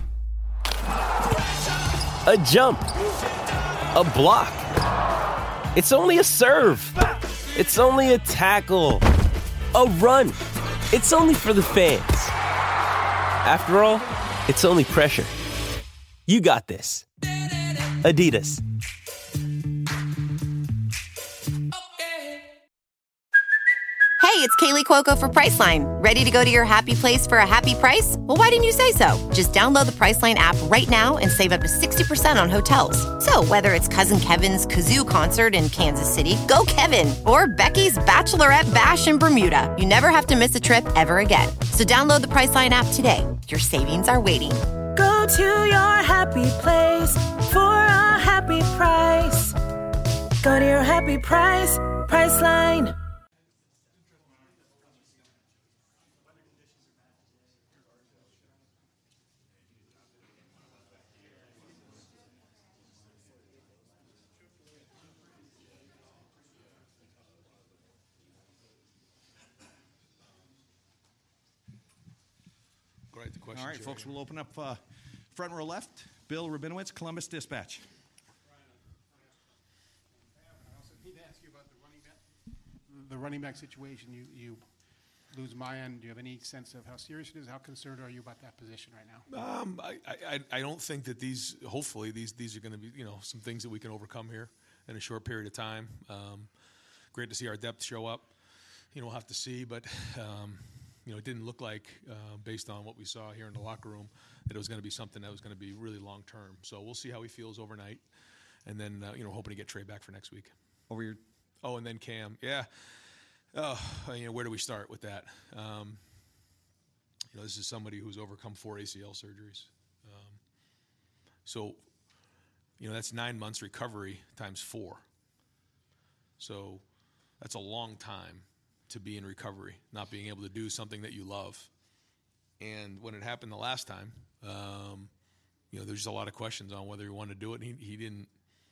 a jump, a block. It's only a serve. It's only a tackle, a run. It's only for the fans. After all, it's only pressure. You got this. Adidas. It's Kaley Cuoco for Priceline. Ready to go to your happy place for a happy price? Well, why didn't you say so? Just download the Priceline app right now and save up to 60% on hotels. So, whether it's Cousin Kevin's Kazoo concert in Kansas City, go Kevin, or Becky's Bachelorette Bash in Bermuda, you never have to miss a trip ever again. So, download the Priceline app today. Your savings are waiting. Go to your happy place for a happy price. Go to your happy price, Priceline. The question. All right, folks, we'll open up uh, front row left. Bill Rabinowitz, Columbus Dispatch. need to ask you about the running back, the running back situation. You, you lose Miyan. Do you have any sense of how serious it is? How concerned are you about that position right now? Um, I, I, I don't think that these. Hopefully, these these are going to be you know some things that we can overcome here in a short period of time. Um, great to see our depth show up. You know, we'll have to see, but um, you know, it didn't look like uh, based on what we saw here in the locker room that it was going to be something that was going to be really long term. So we'll see how he feels overnight, and then uh, you know, hoping to get Trey back for next week. Over your. Oh, and then Cam. Yeah. Oh, you know, where do we start with that? Um, you know, this is somebody who's overcome four ACL surgeries. Um, so, you know, that's nine months recovery times four. So, that's a long time to be in recovery, not being able to do something that you love. And when it happened the last time, um, you know, there's just a lot of questions on whether he wanted to do it. And he, he didn't.